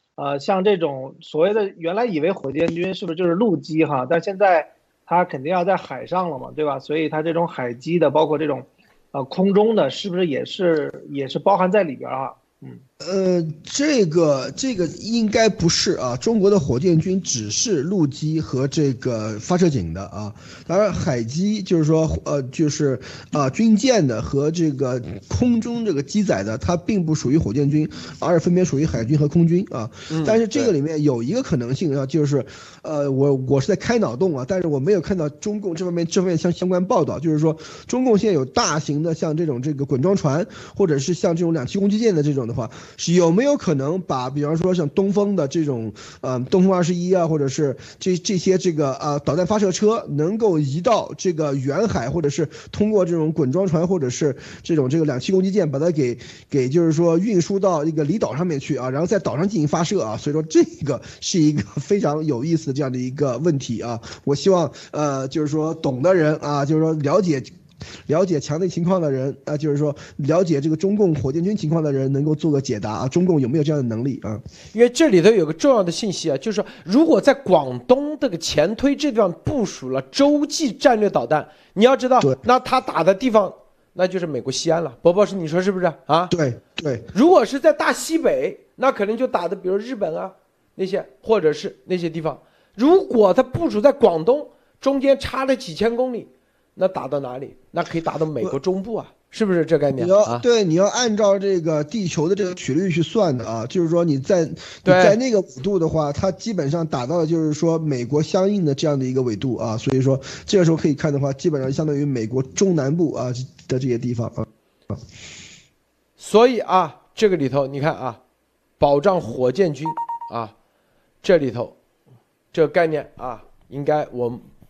呃，像这种所谓的原来以为火箭军是不是就是陆基哈？但现在它肯定要在海上了嘛，对吧？所以它这种海基的，包括这种，呃，空中的，是不是也是也是包含在里边啊？嗯。呃，这个这个应该不是啊，中国的火箭军只是陆基和这个发射井的啊，当然海基就是说呃就是啊军舰的和这个空中这个机载的，它并不属于火箭军，而是分别属于海军和空军啊。但是这个里面有一个可能性啊，就是呃我我是在开脑洞啊，但是我没有看到中共这方面这方面相相关报道，就是说中共现在有大型的像这种这个滚装船，或者是像这种两栖攻击舰的这种的话。是有没有可能把，比方说像东风的这种，呃，东风二十一啊，或者是这这些这个呃导弹发射车，能够移到这个远海，或者是通过这种滚装船，或者是这种这个两栖攻击舰，把它给给就是说运输到一个离岛上面去啊，然后在岛上进行发射啊。所以说这个是一个非常有意思的这样的一个问题啊。我希望呃就是说懂的人啊，就是说了解。了解墙内情况的人啊，就是说了解这个中共火箭军情况的人，能够做个解答啊。中共有没有这样的能力啊？因为这里头有个重要的信息啊，就是说，如果在广东这个前推这地方部署了洲际战略导弹，你要知道，那他打的地方那就是美国西安了。博博士你说是不是啊？对对。如果是在大西北，那可能就打的比如日本啊那些，或者是那些地方。如果他部署在广东，中间差了几千公里。那打到哪里？那可以打到美国中部啊，是不是这概念？你要对，你要按照这个地球的这个曲率去算的啊，就是说你在你在那个纬度的话，它基本上打到的就是说美国相应的这样的一个纬度啊，所以说这个时候可以看的话，基本上相当于美国中南部啊的这些地方啊啊。所以啊，这个里头你看啊，保障火箭军啊，这里头这个概念啊，应该我。